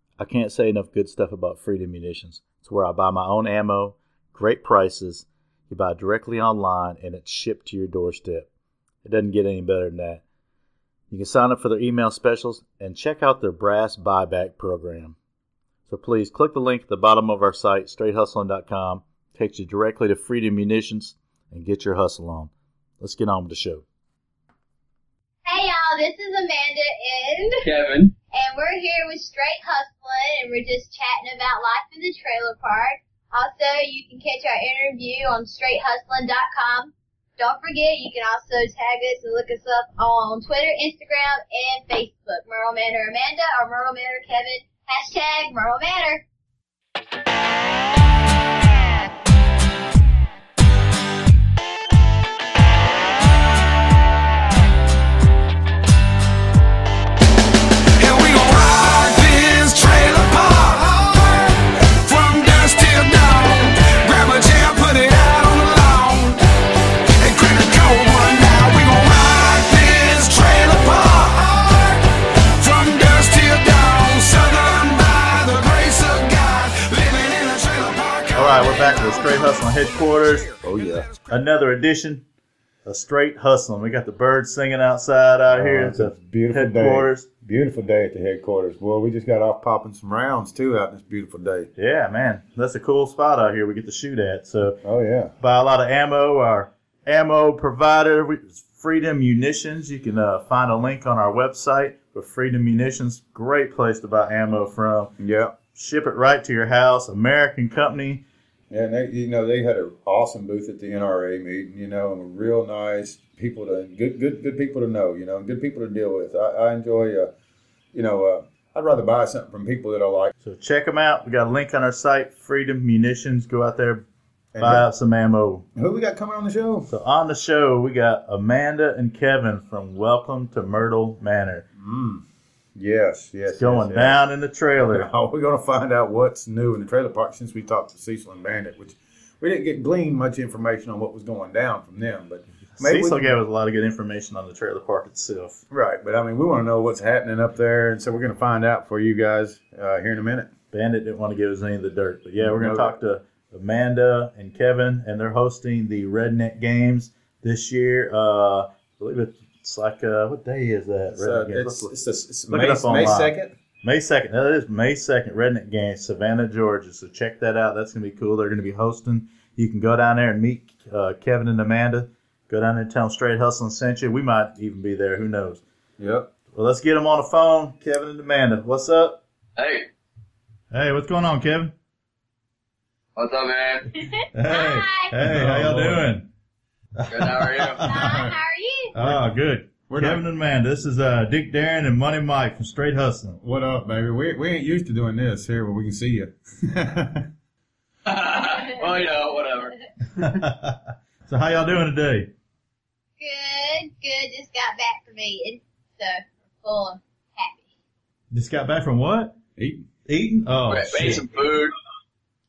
I can't say enough good stuff about Freedom Munitions. It's where I buy my own ammo, great prices. You buy directly online and it's shipped to your doorstep. It doesn't get any better than that. You can sign up for their email specials and check out their brass buyback program. So please click the link at the bottom of our site, straighthustling.com. Takes you directly to Freedom Munitions and get your hustle on. Let's get on with the show. Hey y'all, this is Amanda and Kevin. and we're here with Straight Hustlin' and we're just chatting about life in the trailer park. Also, you can catch our interview on straighthustlin.com. Don't forget, you can also tag us and look us up on Twitter, Instagram, and Facebook. Merle Manor Amanda or Merle Manor Kevin. Hashtag Merle Manor. And we gon' ride this trailer park from dusk till dawn. Grab a chair, put it out on the lawn, and crack a cold one. Now we gon' ride this trailer park from dusk till dawn. Southern by the grace of God, living in a trailer park. All right, we're back to the Straight Hustling headquarters. Oh, yeah. Another edition of Straight Hustling. We got the birds singing outside out here. Oh, at it's a the beautiful day. headquarters. Beautiful day at the headquarters. Boy, we just got off popping some rounds too out this beautiful day. Yeah, man. That's a cool spot out here we get to shoot at. So Oh yeah. buy a lot of ammo. Our ammo provider we- is Freedom Munitions. You can uh, find a link on our website for Freedom Munitions. Great place to buy ammo from. Yeah. Ship it right to your house. American company. Yeah, and they, you know they had an awesome booth at the NRA meeting, you know, and real nice people to good, good, good people to know, you know, and good people to deal with. I, I enjoy, uh, you know, uh, I'd rather buy something from people that I like. So check them out. We got a link on our site, Freedom Munitions. Go out there, And uh, buy up some ammo. who, who we got coming on the show? So on the show, we got Amanda and Kevin from Welcome to Myrtle Manor. Yes, yes, It's going yes, yes. down in the trailer. Oh, we're gonna find out what's new in the trailer park since we talked to Cecil and Bandit, which we didn't get glean much information on what was going down from them, but we Cecil can- gave us a lot of good information on the trailer park itself. Right, but I mean, we want to know what's happening up there, and so we're going to find out for you guys uh, here in a minute. Bandit didn't want to give us any of the dirt. But yeah, we're going to No. talk to Amanda and Kevin, and they're hosting the Redneck Games this year. Uh, I believe it's like, uh, what day is that? It's, uh, Redneck it's, Games. it's, it's, it's Look May, it up May online. 2nd. May 2nd. That is May 2nd, Redneck Games, Savannah, Georgia. So check that out. That's going to be cool. They're going to be hosting. You can go down there and meet uh, Kevin and Amanda. Go down there and tell them Straight Hustling sent you. We might even be there. Who knows? Yep. Well, let's get them on the phone. Kevin and Amanda. What's up? Hey, Hey, what's going on, Kevin? what's up, man? Hey, Hi. hey, how y'all doing? Good, how are you? Hi, how are you? Ah, good. Kevin and Amanda. This is uh, Dick Darren and Money Mike from Straight Hustling. What up, baby? We, we ain't used to doing this here where we can see you. well, you know, Oh, whatever. so how y'all doing today? Good, good. Just got back from eating, so full and happy. Just got back from what? Eating. Eating? Oh, we made some food.